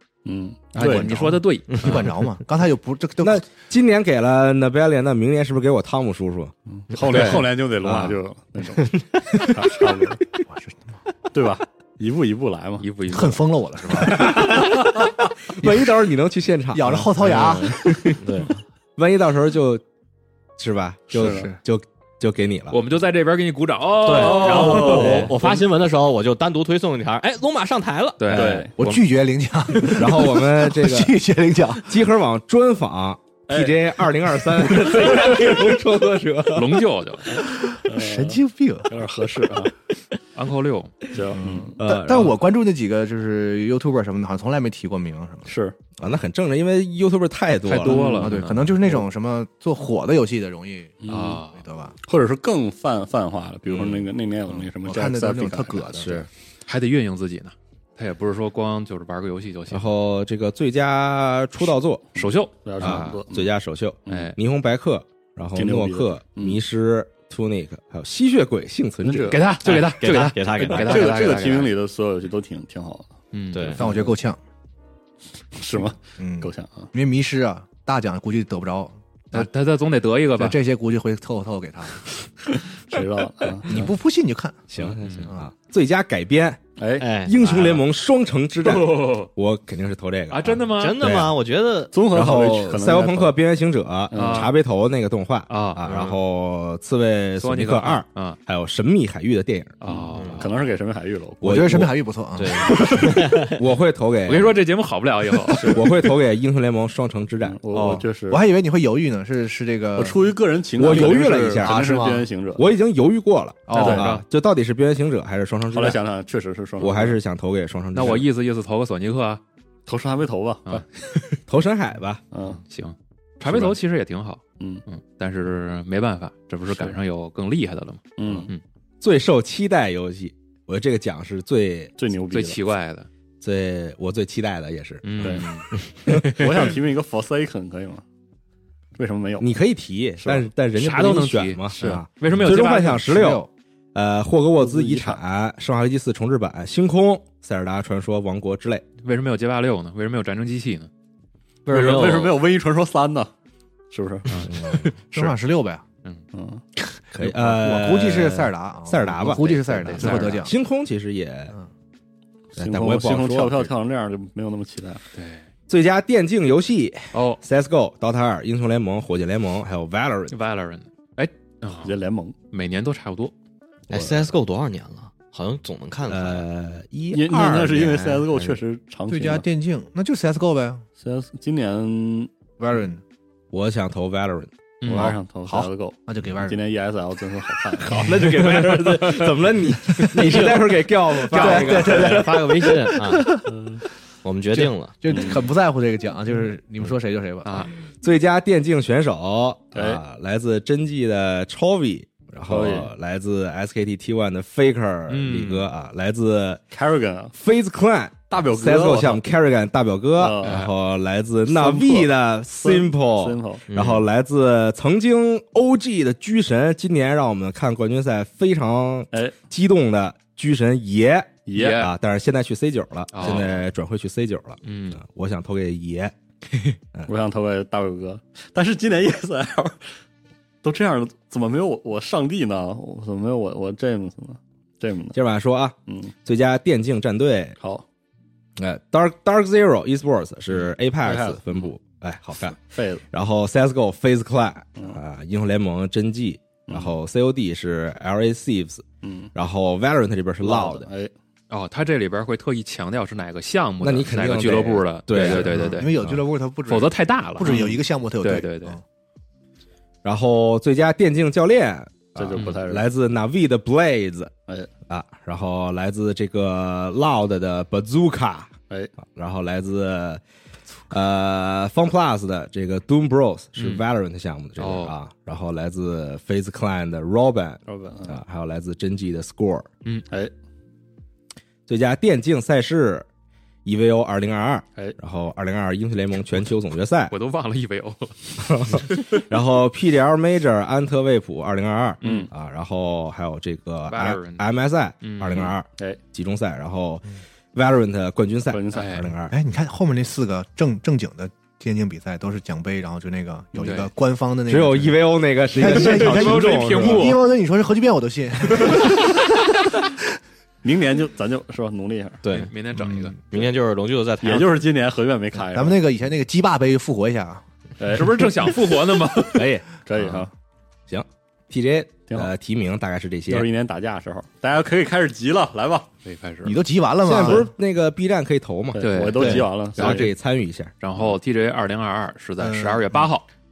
嗯，啊对，你你说的对，嗯你管着吗？刚才就不这都那今年给了 n a b e l i a 那明年是不是给我汤姆叔叔？后来对后来就得罗马就那 种，差差不多，对吧？一步一步来嘛。一步一步恨疯了我了是吧？万一到时候你能去现场，啊咬着后槽牙，嗯对，万一到时候就是吧，就是就就给你了。我们就在这边给你鼓掌哦。对，然后我我对我发新闻的时候，我就单独推送一条，哎，龙马上台了，对对我拒绝领奖，然后我们这 个拒绝领奖，集合网专访 TJ 二零二三啊创作者，龙舅舅神经病。有点合适啊。 ，Uncle 六，行， 呃嗯，但但我关注那几个就是 YouTuber 什么的，好像从来没提过名什么的。是啊，那很正常，因为 YouTube 太多了，太多了啊，对，嗯可能就是那种什么做火的游戏的容易啊，啊，对吧？或者是更泛泛化了，比如说那个那年有那个什么我 Jack 看的都是那 Zapica 种特葛的，是。啊还得运营自己呢。他也不是说光就是玩个游戏就行然，后这个最佳出道作首秀，有点啊差不多，嗯最佳首秀，哎，霓虹白客，然后挺牛诺逼的克、嗯迷失、Tunic，还有吸血鬼幸存者。给他，就哎给他，给就他他，给他给他给他，哎这给个他这给个他提名里的所有游戏都挺挺好的，嗯，对但我觉得够呛，是吗？嗯，够呛啊！因为迷失啊，大奖估计得不着，他他他总得得一个吧那？这些估计会凑合凑合给他。谁知道啊？你不不信你就看，行行行嗯啊！最佳改编哎，哎，《英雄联盟双城之战》，哦我肯定是投这个啊，真的吗？真的吗？我觉得综合然考后虑，哦可《能赛博朋克：边缘行者》嗯茶杯头那个动画啊啊，嗯然后《刺猬索索尼尼克克二》，嗯啊还有《神秘海域》的电影，啊！可能是给神秘海域了，我估计我觉得神秘海域不错啊。对，我我会投给 我跟你说，这节目好不了以后，我会投给《英雄联盟双城之战》。 嗯啊我哦我就是我还以为你会犹豫呢，是是这个我出于个人情感，我犹豫了一下肯定是啊是吗边缘行者。我已经犹豫过了哦怎么啊着，就到底是边缘行者还是双城之后来战？想想，确实是双，我还是想投给双城之 那战。我意思意思投个索尼克啊，投是还没投吧？啊投深海吧，嗯行。茶杯头其实也挺好，嗯嗯，但是没办法，这不是赶上有更厉害的了吗？嗯，最受期待游戏，我这个奖是最最牛逼最的。奇怪的，最我最期待的，也是。嗯，对，我想提名一个 Forsaken，可以吗？为什么没有？你可以提，吧但是但人家啥都不给能你选提嘛，啊是吧？为什么有最街终霸幻想十六16，呃，霍格沃兹霍格沃兹遗遗产、生化危机四重置版、星空、塞尔达传说王国之类，为什么有街霸六呢？为什么有战争机器呢？为什么为什么没有？有《瘟疫传说三》呢？是不是？生化十六呗。嗯，可以。呃，我估计是塞尔达啊，塞尔达吧我估计是塞尔达对对最后得奖。星空其实也，嗯哎星但我也空不好星空跳说。啊跳跳成这样就没有那么期待了。对，最佳电竞游戏哦，CS:GO、DOTA 二、英雄联盟、火箭联盟，还有 Valorant。 ，Valorant，哎，啊我觉得联盟每年都差不多，哎，CSGO 多少年了？好像总能看出来。呃，一因二那是因为年 CS:GO 确实长期最佳电竞那就 CS:GO 呗 CS 今年嗯，Varian，我想投 Valorant。嗯我还想投好 CS:GO。那就给 Varian 今。年 ESL 真是好看，好那就给 Valorant。怎么了你？你是待会儿给 g a l 发一个？对， 发个微信啊，嗯我们决定了，就很不在乎这个奖，啊就是你们说谁就谁吧。啊，最佳电竞选手 哎啊，来自真迹的 Chovy，然后 Chovy 来自 SKT T1 的 Faker 嗯李哥啊，来自 Carrigan 啊 Phase Clan 大表哥 CSGO 项目 Kerrigan 大表哥，哦然后来自三破 Navi 的 Simple。 Simple 然后来自曾经 OG 的狙神，今年让我们看冠军赛非常哎激动的狙神爷爷啊，但是现在去 C 九了，哦现在转会去 C 九了。嗯，啊我想投给爷，我想投给大表哥，但是今年 ESL 都这样了，怎么没有我我上帝呢？我怎么没有我我 James 呢？James 呢？今儿晚上说啊，嗯，最佳电竞战队好，哎，Dark Dark Zero Esports 是 Apex Apex 分部，哎，好看。废了，然后 CS:GO Phase Clan 嗯啊，英雄联盟真迹，然后 COD 是 LA Thieves，嗯然后 Valorant 这边是 Loud，哎，哦，他这里边会特意强调是哪个项目那的，你肯定哪个俱乐部的，得对对对对因对，为有俱乐部，它不止否则太大了，不止有一个项目，它有对对对对嗯然后最佳电竞教练啊这就不太来自 Navi 的 Blaze，哎啊，然后来自这个 Loud 的 Bazooka，啊哎，然后来自呃 FunPlus 的这个 Doom Bros 嗯是 Valorant 项目的这个哦啊，然后来自 Phase Clan 的 Robin 老板，嗯啊，还有来自真迹的 Score。哎最佳电竞赛事 EVO 二零二二，哎，然后二零二二英雄联盟全球总决赛，嗯我都忘了哦 EVO 了。然后 PDL Major 安特卫普二零二二，嗯啊，然后还有这个 Valorant MSI 嗯二零二二哎嗯集中赛，然后 Valorant 冠军赛冠军赛二零二，哎，你看后面那四个正正经的电竞比赛都是奖杯，然后就那个有一个对官方的那个，只有 EVO 那个是一哎个你看现场你看观众你是吧看因为那你说是核聚变我都信，哎明年就咱就是吧，努力一下。对，明天整一个，明天就是龙驹在台也上，就是今年合院没开，咱们那个以前那个鸡霸杯复活一下啊，那哎这，不是正想复活呢吗？ 可以可以哈， TJ 挺好呃提名大概是这些又。是一年打架的时候，大家可以开始急了，来吧。可以开始。你都急完了现吗？在不是那个 B 站可以投嘛，对嗯我都急完了，然后所以可以参与一下。然后 TJ 二零二二是在嗯十二月八号